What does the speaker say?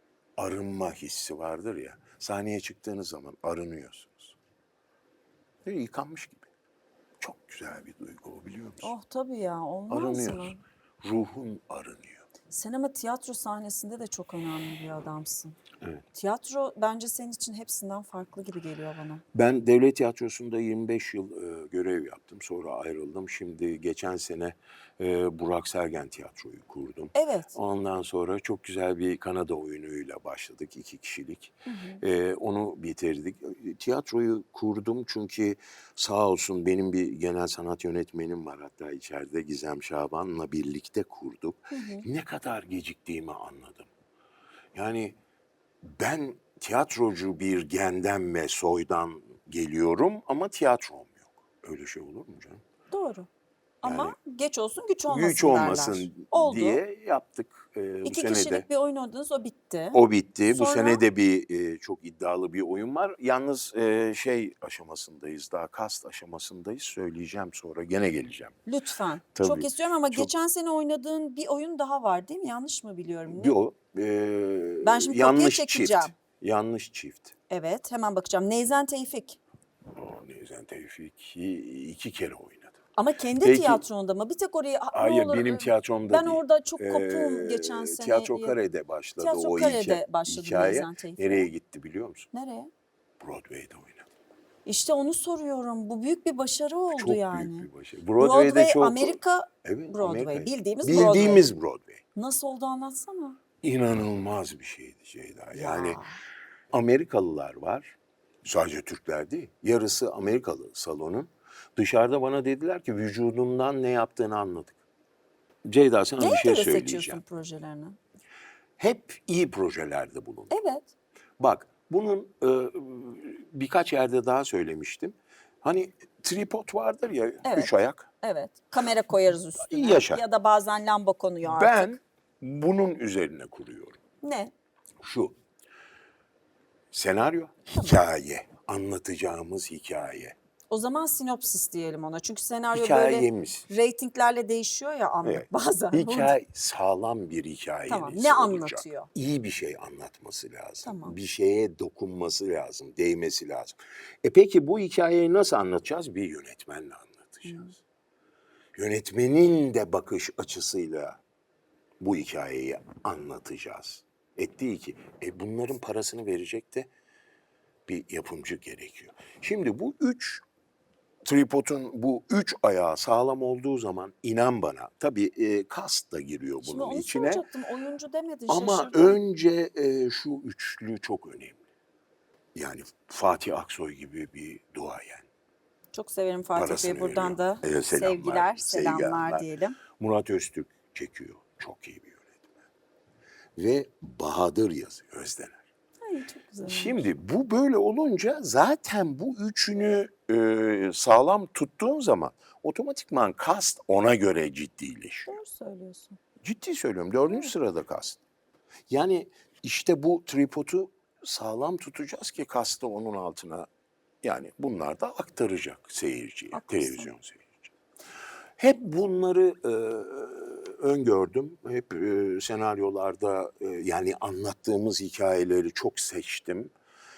Arınma hissi vardır ya. Sahneye çıktığınız zaman arınıyorsunuz. Böyle yıkanmış gibi. Çok güzel bir duygu o biliyor musun? Oh tabii ya olmaz mı? Arınıyorsun. Ruhun arınıyor. Sinema tiyatro sahnesinde de çok önemli bir adamsın. Evet. Tiyatro bence senin için hepsinden farklı gibi geliyor bana. Ben devlet tiyatrosunda 25 yıl e, görev yaptım. Sonra ayrıldım. Şimdi geçen sene e, Burak Sergen tiyatroyu kurdum. Evet. Ondan sonra çok güzel bir Kanada oyunuyla başladık. iki kişilik. E, onu bitirdik. Tiyatroyu kurdum çünkü sağ olsun benim bir genel sanat yönetmenim var. Hatta içeride Gizem Şaban'la birlikte kurduk. Ne kadar geciktiğimi anladım. Yani ben tiyatrocu bir genden ve soydan geliyorum ama tiyatrom. Öyle şey olur mu canım? Doğru. Ama geç olsun güç olmasın Güç olmasın derler. Oldu. diye yaptık. Ee, bu İki sene kişilik de bir oyun oynadınız o bitti. o bitti. Bu Sonra? sene de bir e, çok iddialı bir oyun var. Yalnız e, şey aşamasındayız daha kast aşamasındayız. Söyleyeceğim sonra gene geleceğim. Lütfen. Tabii. Çok istiyorum ama Çok- geçen sene oynadığın bir oyun daha var değil mi? Yanlış mı biliyorum? Ne? Bir o e, Ben şimdi kopya yanlış çekeceğim. çift. Yanlış çift. Evet hemen bakacağım. Neyzen Tevfik. O Nezen Tevfik iki kere oynadı. Ama kendi Peki- tiyatronda mı? Bir tek orayı "Aa, ne Hayır olur, benim tiyatromda Ben değil. orada çok kopum Ee, geçen sene. Tiyatro Kare'de başladı Tiyatro o Kare'de hikaye. başladı hikaye. Nereye gitti biliyor musun? Nereye? Broadway'de oynadı. İşte onu soruyorum. Bu büyük bir başarı oldu Çok yani. büyük bir başarı. Broadway'de Broadway, çok... Amerika, evet, Broadway. Amerika. Bildiğimiz, Bildiğimiz Broadway. Nasıl oldu anlatsana. İnanılmaz bir şeydi Ceyda. Yani Ya. Amerikalılar var. Sadece Türkler değil. Yarısı Amerikalı salonun. Dışarıda bana dediler ki vücudundan ne yaptığını anladık. Ceyda sana Neye bir şey söyleyeceğim. seçiyorsun projelerini? Hep iyi projelerde bulun. Evet. Bak bunun e, birkaç yerde daha söylemiştim. Hani tripod vardır ya Evet. üç ayak. Evet. Kamera koyarız üstüne. Yaşa. Ya da bazen lamba konuyor artık. Ben bunun üzerine kuruyorum. Ne? Şu senaryo, hikaye, anlatacağımız hikaye. O zaman sinopsis diyelim ona. Çünkü senaryo Hikayemiz. böyle reytinglerle değişiyor ya anlık Evet. bazen. Hikaye sağlam bir hikaye. Tamam, ne anlatıyor? İyi bir şey anlatması lazım. Tamam. Bir şeye dokunması lazım, değmesi lazım. E peki bu hikayeyi nasıl anlatacağız? Bir yönetmenle anlatacağız. Yönetmenin de bakış açısıyla bu hikayeyi anlatacağız. Ettiği ki e bunların parasını verecek de bir yapımcı gerekiyor. Şimdi bu üç tripodun bu üç ayağı sağlam olduğu zaman inan bana tabii e, kast da giriyor Şimdi bunun onu içine. soracaktım. Oyuncu demedin Ama şaşırdım. önce e, şu üçlü çok önemli. Yani Fatih Aksoy gibi bir duayen. Çok severim Fatih Parasını Bey. Buradan da veriyor. Evet, selamlar, sevgiler, selamlar sevgiler. diyelim. Murat Öztürk çekiyor. Çok iyi bir. Ve Bahadır yazıyor Özdener. Ay çok güzel. Şimdi bu böyle olunca zaten bu üçünü e, sağlam tuttuğun zaman otomatikman kast ona göre ciddileşiyor. Doğru söylüyorsun. Ciddi söylüyorum dördüncü sırada kast. Yani işte bu tripodu sağlam tutacağız ki kastı onun altına yani bunlar da aktaracak seyirciye, Haklısın. televizyon seyirci. Hep bunları e, öngördüm. Hep e, senaryolarda e, yani anlattığımız hikayeleri çok seçtim.